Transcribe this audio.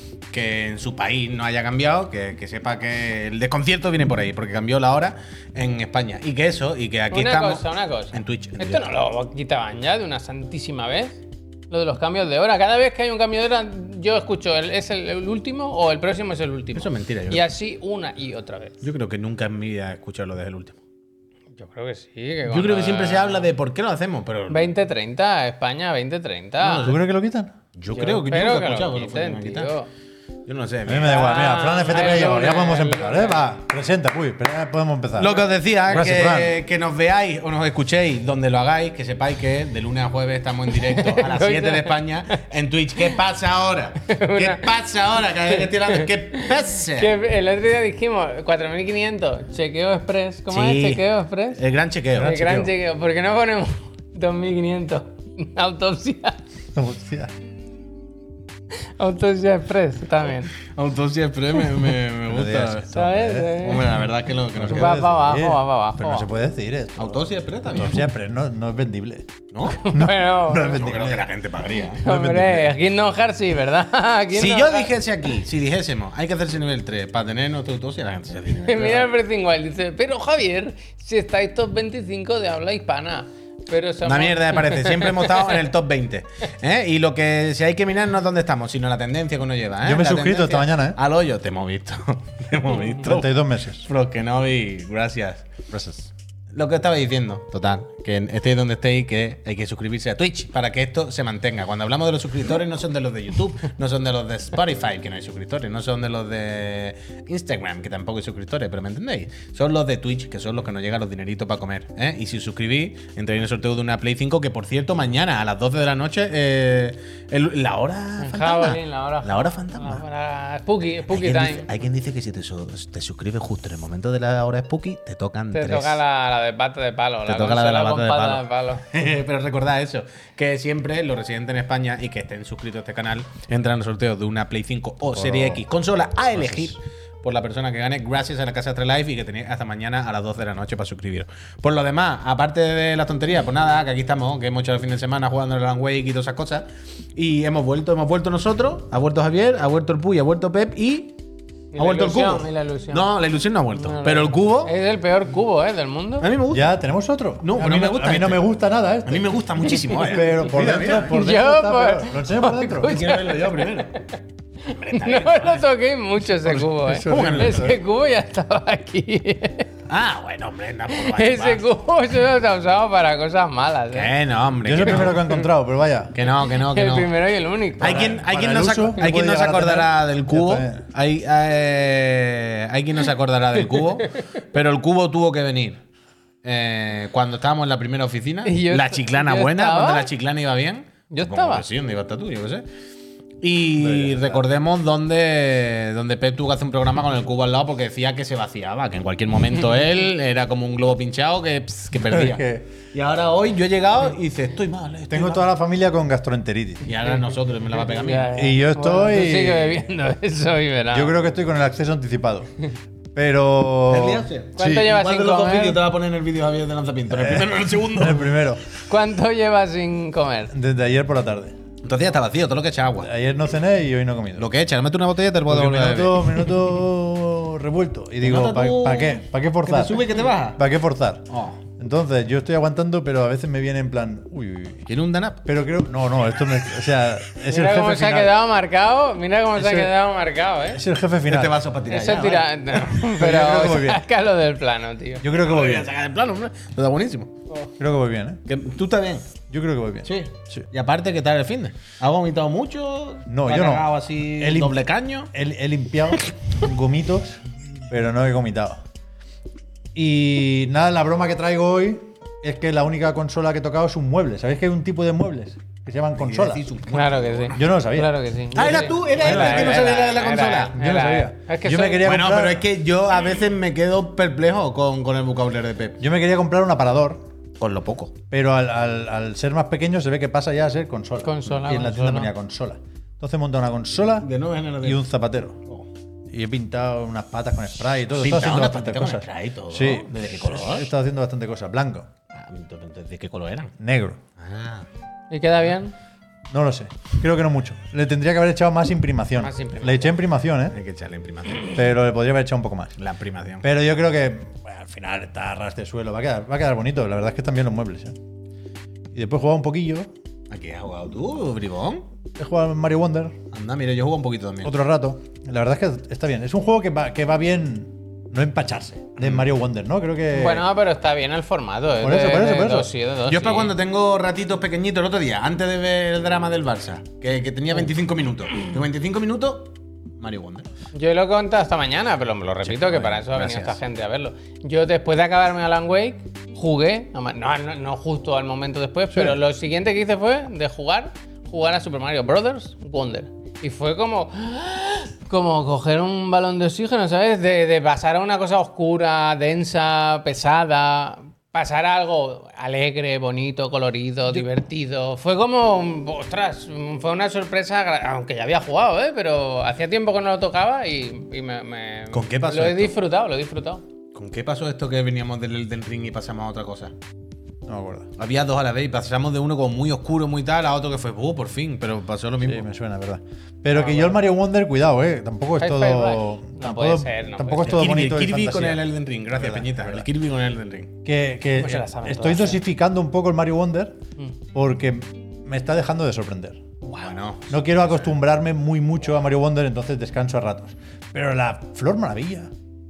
que en su país no haya cambiado, que, que sepa que el desconcierto viene por ahí, porque cambió la hora en España. Y que eso, y que aquí una estamos... cosa, una cosa. En Twitch. en Esto no directo. lo quitaban ya de una santísima vez. Lo de los cambios de hora. Cada vez que hay un cambio de hora, yo escucho, el- ¿es el, el último o el próximo es el último? Eso es mentira, yo Y creo. así una y otra vez. Yo creo que nunca en mi vida he escuchado lo desde el último. Yo creo que sí. Que Yo creo que siempre se habla de por qué lo hacemos, pero 2030, España 2030. ¿Tú crees que lo quitan? yo creo que yo espero nunca he que lo escuchado que lo quiten, fueran a quitar. tío. Yo no sé. A mí me da igual, mira, Fran FTP Ay, yo, ya lunes, podemos empezar, ¿eh? lunes. Va, presenta, uy, pero ya podemos empezar. Lo que os decía, Gracias, que, Fran. que nos veáis o nos escuchéis donde lo hagáis, que sepáis que de lunes a jueves estamos en directo a las 7 de España en Twitch. ¿Qué pasa ahora? ¿Qué pasa ahora? Cada vez que estoy hablando, ¿Qué pasa? Que el otro día dijimos 4.500, chequeo express. ¿Cómo Sí. es chequeo express? El gran chequeo. El gran chequeo. ¿Por qué no ponemos 2.500? Autopsia. Hostia. Autopsia express también. Autopsia Express me, me- me No digas esto, ¿Sabes? ¿eh? Eh, Hombre, la verdad es que lo que nos No se queda. Va puede pa' abajo, decir. va pa' abajo. Pero no se puede decir esto. Autopsia Express también. Autopsia, pero no, no es vendible. ¿No? Bueno, No es Yo creo vendible. que la gente pagaría. ¿eh? hombre, aquí no Hard sí, ¿verdad? Aquí Si no yo Hard- dijese aquí, si dijésemos, hay que hacerse nivel 3 para tener nuestra autopsia, la gente se hace nivel 3. Mira el precio igual, dice, pero Javier, si estáis top 25 de habla hispana, pero somos... Una mierda me parece, siempre hemos estado en el top 20. ¿eh? Y lo que si hay que mirar no es dónde estamos, sino la tendencia que uno lleva. ¿eh? Yo me he La suscrito tendencia esta mañana, ¿eh? Al hoyo, te hemos visto. te hemos visto. 32 meses. Frostkenobi, gracias. Gracias. Lo que estaba diciendo, total, que estéis donde estéis, que hay que suscribirse a Twitch para que esto se mantenga. Cuando hablamos de los suscriptores, no son de los de YouTube, no son de los de Spotify, que no hay suscriptores, no son de los de Instagram, que tampoco hay suscriptores, pero ¿me entendéis? Son los de Twitch, que son los que nos llegan los dineritos para comer. ¿eh? Y si os suscribís, entréis en el sorteo de una Play 5, que por cierto, mañana a las 12 de la noche, eh, el- la hora. Fantasma. Javelin, la hora- fantasma. Ahora, Ah, Spooky, Hay Spooky quien, Time. dice, hay quien dice que si te, su- te suscribes justo en el momento de la hora spooky, te tocan Te tres. toca la, la de pata de palo. Te toca la de la consola pata de con pata de Pero recordad eso, que siempre los residentes en España y que estén suscritos a este canal entran al sorteo de una Play 5 o Serie X, consola a elegir por la persona que gane, gracias a la Casa Astralife y que tenéis hasta mañana a las 12 de la noche para suscribiros. Por lo demás, aparte de las tonterías, pues nada, que aquí estamos, que hemos hecho el fin de semana jugando el Alan Wake y todas esas cosas. Y hemos vuelto, hemos vuelto nosotros, ha vuelto Javier, ha vuelto el Puy, ha vuelto Pep y... Y ¿Ha la vuelto el ilusión, cubo? y la ilusión. No, la ilusión no ha vuelto. No, no, pero el no. cubo... Es el peor cubo, ¿eh? Del mundo. A mí me gusta. Ya, tenemos otro. No, a no mí me gusta A mí no este. me gusta nada este. A mí me gusta muchísimo, eh. Pero por Mira, dentro, mira. por Yo, pues. dentro. está por- peor. Lo enseño por dentro. Quiero verlo yo primero. No lo toqué mucho ese cubo, eh. eso no lo Ese cubo ya estaba aquí. Ah, bueno, hombre, no, por Ese cubo yo lo he usado para cosas malas, eh. Que no, hombre. Yo que es el no. primero que he encontrado, pero vaya. Que no, que no, que El no. primero y el único. Hay quien, hay para quien el no se, uso aco- que hay quien puede no se llegar a acordará tener. del cubo. Ya está. Hay, eh, hay quien no se acordará del cubo. pero el cubo tuvo que venir. Eh, cuando estábamos en la primera oficina, Y yo la est- chiclana yo buena, estaba. cuando la chiclana iba bien. Yo Supongo estaba. que Sí, donde iba hasta tú, yo qué sé. Y recordemos donde, donde Pep tuvo que hacer un programa con el cubo al lado porque decía que se vaciaba, que en cualquier momento él era como un globo pinchado que, pss, que perdía. que- y ahora hoy yo he llegado y dice, estoy mal. estoy Tengo mal". toda la familia con gastroenteritis. Y ahora nosotros me la va a pegar a mí. Ya, ya. Y yo estoy- tú sigue bebiendo eso y Ah. verás. Yo creo que estoy con el acceso anticipado. Pero. ¿Te liaste? ¿Cuánto Sí, llevas ¿Cuál sin de los dos comer? vídeos te va a poner en el vídeo Javier de lanzapintura? ¿El primero o el segundo? El primero. ¿Cuánto llevas sin comer? Desde ayer por la tarde. Entonces ya está vacío, todo lo que echa agua. Ayer no cené y hoy no he comido. Lo que echa, no mete una botella te lo puedo Porque devolver. a beber. minuto, minuto revuelto. Y digo, nota ¿para tú- qué? ¿Para qué ¿Que te forzar? sube y que te baja? ¿Para qué forzar? Oh. Entonces, yo estoy aguantando, pero a veces me viene en plan. Uy, uy, uy. ¿Quiere un Danap? Pero creo. No, no, esto me. O sea, es el Mira cómo jefe se ha final. quedado marcado. Mira cómo se ha Ese- quedado marcado, eh. Es el jefe final. Este vaso para tirar. Eso ya, ¿vale? tira. no, creo que pero voy bien. sácalo del plano, tío. Yo creo que Lo voy voy a bien. sacar del plano, hombre. Lo da buenísimo. Creo que voy bien, ¿eh? Que- ¿Tú estás bien? Yo creo que voy bien. Sí. Sí. Y aparte, ¿qué tal el fin de? ¿Has vomitado mucho? No, ¿Te has yo no. cagado así El el im- doble caño? He, he limpiado con gomitos, pero no he gomitado. Y nada, la broma que traigo hoy es que la única consola que he tocado es un mueble. ¿Sabéis que hay un tipo de muebles que se llaman consolas? decís un- Claro que sí. Yo no lo sabía. Claro que sí. Ah, Yo era sí. tú, era él el que no sabía nada de la consola. Yo no sabía. Es que Yo me soy- quería- Bueno, comprar- pero es que yo a veces me quedo perplejo con, con el vocabulario de Pep. Yo me quería comprar un aparador, Por lo poco. pero al, al- al ser más pequeño se ve que pasa ya a ser consola. Consola, Y en la tienda consola. ponía consola. Entonces monté una consola De nueva generación. y un zapatero. Y he pintado unas patas con spray y todo. Pintado Estaba haciendo unas bastantes patitas con cosas. spray y todo. Sí. ¿De qué color? He estado haciendo bastantes cosas. Blanco, Ah, entonces, ¿De qué color eran? negro. Ah. ¿Y queda bien? No lo sé. Creo que no mucho. Le tendría que haber echado más imprimación. Más imprimación. Le eché imprimación, ¿eh? Hay que echarle imprimación. Pero le podría haber echado un poco más. La imprimación. Pero yo creo que bueno, al final está a ras de suelo. Va a quedar, va a quedar bonito. La verdad es que están bien los muebles, ¿eh? Y después jugaba un poquillo. ¿A qué has jugado tú, bribón? He jugado al Mario Wonder Anda, mira, yo juego un poquito también. otro rato. La verdad es que está bien. Es un juego que va, que va bien no empacharse de Mm. Mario Wonder, ¿no? Creo que. Bueno, pero está bien el formato. es Eh, Por eso, de- por eso, de por eso. dos, sí, de dos, Yo es para sí. cuando tengo ratitos pequeñitos el otro día, antes de ver el drama del Barça, que, que tenía 25 minutos. Tengo 25 minutos, Mario Wonder. Yo lo he contado esta mañana, pero me lo repito, que para eso ha venido gracias. esta gente a verlo. Yo después de acabarme Alan Wake, jugué, no, ma- no, no- no justo al momento después, pero lo siguiente que hice fue de jugar, jugar a Super Mario Brothers Wonder. Y fue como... Como coger un balón de oxígeno, ¿sabes? De, de pasar a una cosa oscura, densa, pesada, pasar a algo alegre, bonito, colorido, divertido. Fue como, un- ostras, un- fue una sorpresa, gra- aunque ya había jugado, ¿eh? Pero hacía tiempo que no lo tocaba y, y me, me- ¿Con qué pasó Lo he esto? disfrutado, lo he disfrutado. ¿Con qué pasó esto que veníamos del Elden Ring y pasamos a otra cosa? No me acuerdo. Había dos a la vez y pasamos de uno como muy oscuro, muy tal, a otro que fue, "Buh, por fin, pero pasó lo mismo. Ah, Sí, me suena, ¿verdad? Pero que yo el Mario Wonder, cuidado, ¿eh? Tampoco es Hi-Fi todo. Rush. No tampoco- puede ser, no Tampoco puede es todo Kirby, bonito. y el Kirby con fantasía. el Elden Ring, gracias Verdad, Peñita. verdad. El Kirby con el Elden Ring. que, que Pues se la saben estoy todas, Mm. ¿eh? dosificando un poco el Mario Wonder porque me está dejando de sorprender. Bueno, No quiero acostumbrarme muy mucho a Mario Wonder, entonces descanso a ratos. Pero la Flor Maravilla